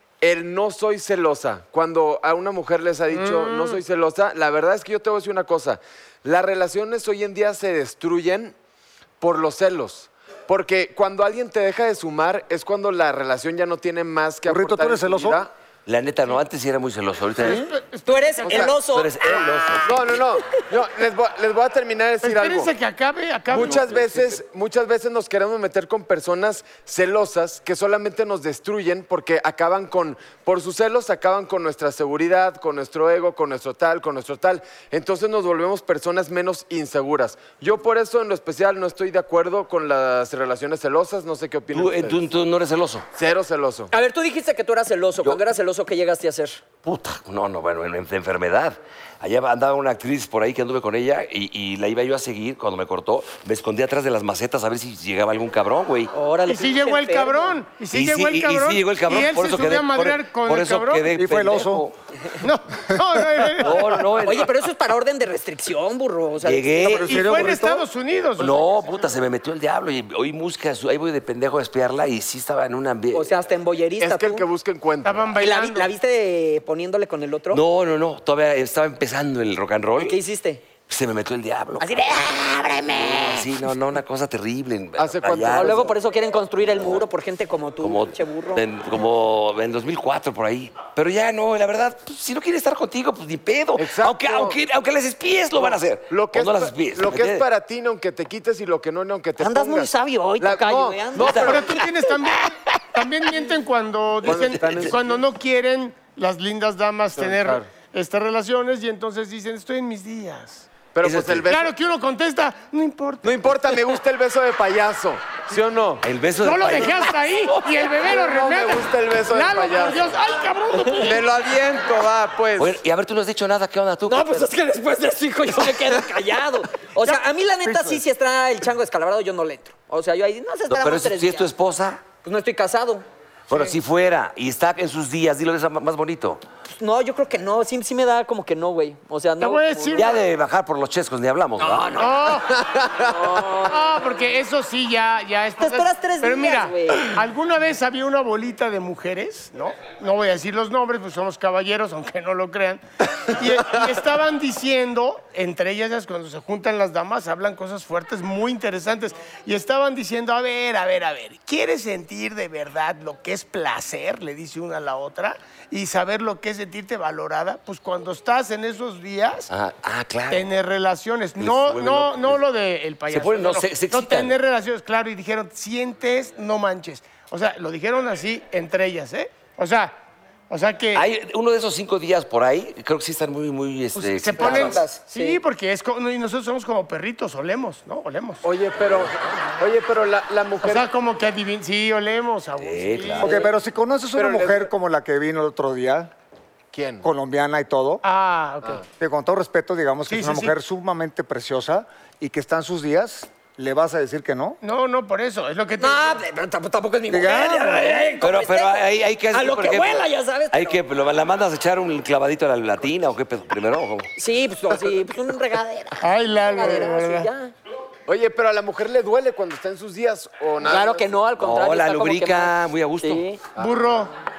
El no soy celosa. Cuando a una mujer les ha dicho Mm. no soy celosa, la verdad es que yo te voy a decir una cosa. Las relaciones hoy en día se destruyen por los celos. Porque cuando alguien te deja de sumar es cuando la relación ya no tiene más que Burrito, ¿tú aportar en eres tu celoso? vida. La neta, no, antes sí era muy celoso. Ahorita Tú eres sea, el oso. tú eres el oso. No, no, no. Yo les, voy, les voy a terminar de decir algo. Espérense que acabe, acabe. Muchas veces, muchas veces nos queremos meter con personas celosas que solamente nos destruyen porque acaban con, por sus celos, acaban con nuestra seguridad, con nuestro ego, con nuestro tal, con nuestro tal. Entonces nos volvemos personas menos inseguras. Yo por eso en lo especial no estoy de acuerdo con las relaciones celosas, no sé qué opinan Tú, eh, ustedes. tú- tú no eres celoso. Cero celoso. A ver, tú dijiste que tú eras celoso. Cuando eras celoso, ¿qué llegaste a hacer? Puta, no, no, bueno, en, en- de enfermedad. Allá andaba una actriz por ahí que anduve con ella y, y la iba yo a seguir cuando me cortó. Me escondí atrás de las macetas a ver si llegaba algún cabrón, güey. Órale. Y sí pinche llegó el enfermo. cabrón. Y sí Y llegó y- el y cabrón. sí llegó el cabrón. Y él por se eso subió quedé, a madrear por, con por el eso cabrón. quedé Y fue el pendejo. oso. No, no, no, no. No, no, no. Oye, pero eso es para orden de restricción, burro. O sea, Llegué. Y fue en Estados Unidos. o No, puta, se me metió el diablo y oí música. su- Ahí voy de pendejo a espiarla y sí estaba en un ambiente. O sea, hasta en boyerista. Es que el tú. que busca encuentra. Estaban ¿Y la, vi- bailando. la viste de- poniéndole con el otro? no, no, no. Todavía estaba empezando el rock and roll. ¿Y qué hiciste? se me metió el diablo. Así de, ábreme. Ah, Sí, no, no, una cosa terrible. ¿Hace cuánto? Rayados, O Ahora luego por eso quieren construir el muro por gente como tú, como, pinche burro. En, como en 2004, por ahí. Pero ya no, la verdad, pues, si no quiere estar contigo, pues ni pedo. Exacto. Aunque, aunque, aunque las espíes lo van a hacer. Lo que, O es, no las pa- espíes. lo ¿me que es entiendes? para ti, ni aunque te quites, y lo que no, ni aunque te Andas pongas. muy sabio hoy, La- tocayo, no, ¿eh? Andas- no, Pero tú tienes también. También mienten cuando Cuando dicen. están en- Cuando no quieren las lindas damas tener claro. estas relaciones y entonces dicen, estoy en mis días. Pero Eso pues sí. el beso. Claro que uno contesta, no importa. No importa, me gusta el beso de payaso. ¿Sí o no? El beso No del lo payaso. dejé hasta ahí y el bebé lo No me remeda. gusta el beso del Lalo, payaso. por Dios, ay, cabrón. no Me lo aviento, va, pues. Oye, y a ver, tú no has dicho nada, ¿qué onda tú? No, pues es que después de eso, hijo, yo me quedo callado. O sea, a mí la neta sí, si está el chango descalabrado, yo no le entro. O sea, yo ahí, no se No, estará pero más si, tres si es tu días. esposa, Pues no estoy casado. bueno, si fuera y está en sus días, dilo de esa ma- más bonito. Pues no, yo creo que no. Sí, sí me da como que no, güey. O sea, no. pues, Te voy a como- decir- Ya de bajar por los chescos ni hablamos, ¿no? No, Oh. No, porque eso sí ya, ya es. Te esperas tres Pero días, mira, güey. alguna vez había una bolita de mujeres, ¿no? No voy a decir los nombres, pues somos caballeros, aunque no lo crean. Y, y estaban diciendo, entre ellas, ya sabes, cuando se juntan las damas, hablan cosas fuertes, muy interesantes. Y estaban diciendo, a ver, a ver, a ver, ¿quieres sentir de verdad lo que es placer? Le dice una a la otra. Y saber lo que es sentirte valorada, pues cuando estás en esos días, Ah, ah, claro. Tener relaciones. Pues, No, bueno, no, no, no pues, lo del el payaso. ponen- no, no, se- se no excitan. tener relaciones, claro. Y dijeron, sientes, no manches. O sea, lo dijeron así entre ellas, ¿eh? O sea, o sea que Hay uno de esos cinco días por ahí, creo que sí están muy, muy. pues, este, se ponen. excitadas. Sí, porque es como- y nosotros somos como perritos, olemos, ¿no? Olemos. Oye, pero, oye, pero la, la O mujer. sea, como que adivin... Sí, olemos, Agus, Sí, claro. Ok, pero si conoces una Pero les- mujer como la que vino el otro día, ¿Quién? colombiana y todo, Ah, ok. que con todo respeto, digamos que Sí, es una sí, sí. mujer sumamente preciosa y que está en sus días, ¿le vas a decir que no? No, no, por eso. Es lo que te. No, pero tamp- tampoco es mi mujer. Digamos. eh, eh, ¿cómo Pero, pero estemos? hay, hay que A lo por que ejemplo, vuela, ya sabes. Hay pero- que, lo- ¿La mandas a echar un clavadito a la latina o qué pedo? Primero, ¿o cómo? Sí, pues no, sí, pues una regadera. Ay, Lalo, Una de regadera, sí, verdad. ya. Oye, pero a la mujer le duele cuando está en sus días o nada. Claro más. que no, al contrario. No, la está como que lubrica más- muy a gusto. Sí. Burro.